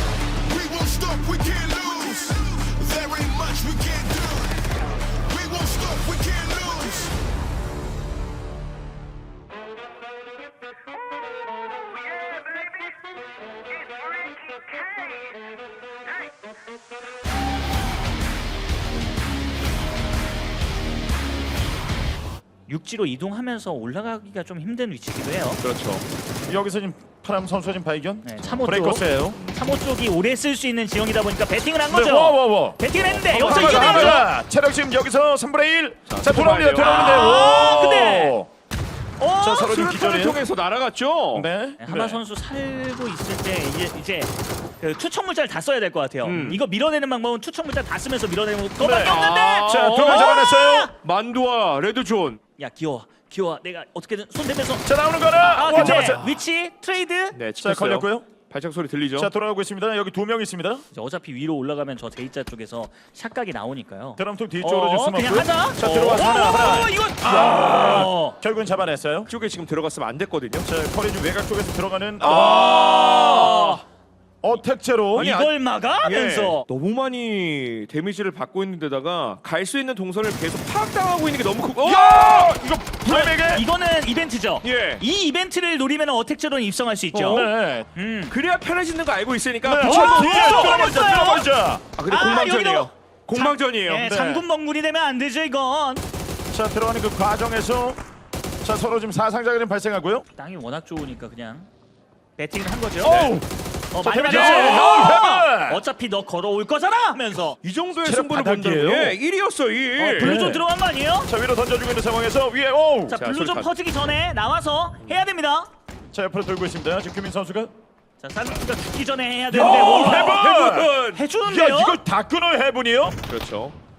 We won't stop, we can't lose. 육지로 이동하면서 올라가기가 좀 힘든 위치기도 해요. 그렇죠. 여기서 지금 파람 선수가 지금 발견. 네, 참호 쪽, 브레이커스예요. 참호 쪽이 오래 쓸 수 있는 지형이다 보니까 배팅을 한 네, 거죠. 와, 와, 와. 배팅을 했는데 여기서. 가자. 체력 지금 여기서 3분의 1. 자, 자, 돌아옵니다. 돌아오는데. 아, 오. 근데- 어? 자, 서로 수류탄을 기절이에요. 통해서 날아갔죠. 네. 네, 하나 선수 살고 있을 때 이제 이제 그 투척 물자를 다 써야 될 것 같아요. 음. 이거 밀어내는 방법은 투척 물자 다 쓰면서 밀어내는 그거밖에 네. 없는데. 아, 자, 어? 두명 잡아냈어요. 만두와 레드존. 야 귀여워, 귀여워. 내가 어떻게든 손 대면서. 자, 나오는 거는 아 와, 근데 잡았어요. 위치 트레이드. 네, 자, 찍혔어요. 걸렸고요. 발작 소리 들리죠? 자, 돌아오고 있습니다. 여기 두 명 있습니다. 이제 어차피 위로 올라가면 저 대이자 쪽에서 샷각이 나오니까요. 드럼통 뒤쪽으로 좀 어, 숨었고요. 그냥 하자. 자, 들어와서 어, 하나, 어, 하나. 어, 이거. 아. 어. 결국은 잡아냈어요. 쪽에 지금 들어갔으면 안 됐거든요. 자, 커리지 외곽 쪽에서 들어가는 아! 어택제로 아니, 이걸 막아면서 예, 너무 많이 데미지를 받고 있는데다가 갈 수 있는 동선을 계속 파악당하고 있는 게 너무 크고. 야! 이거 프레에게 이거는 이벤트죠. 예. 이 이벤트를 노리면 어택제로는 입성할 수 있죠. 네. 음. 그래야 편해지는 거 알고 있으니까. 네. 어, 뒤에 어, 들어가자. 어, 들어가자. 아 근데 아, 공방전이에요. 여기도- 공방전이에요. 예, 네. 장군 먹물이 되면 안 되죠 이건. 자, 들어가는 그 과정에서 자, 서로 지금 사상자가 좀 발생하고요. 땅이 워낙 좋으니까 그냥 배팅을 한 거죠. 오우! 어, 자, 많이! 맞았어요. 오, 헤븐! 어차피 너 걸어올 거잖아 하면서 이 정도의 체력 승부를 바닥이에요. 본다면 예, 1위였어 1. 어, 블루존 네. 들어간 거 아니에요? 자, 위로 던져주고 있는 상황에서 위에 오! 자, 자, 블루존. 퍼지기 전에 나와서 해야 됩니다. 자, 옆으로 돌고 있습니다. 지금 규민 선수가 자, 쌍수가 죽기 전에 해야 되는데 오, 오, 헤븐! 해븐. 해주는데요? 야, 이걸 다 끊어요, 해분이요? 그렇죠.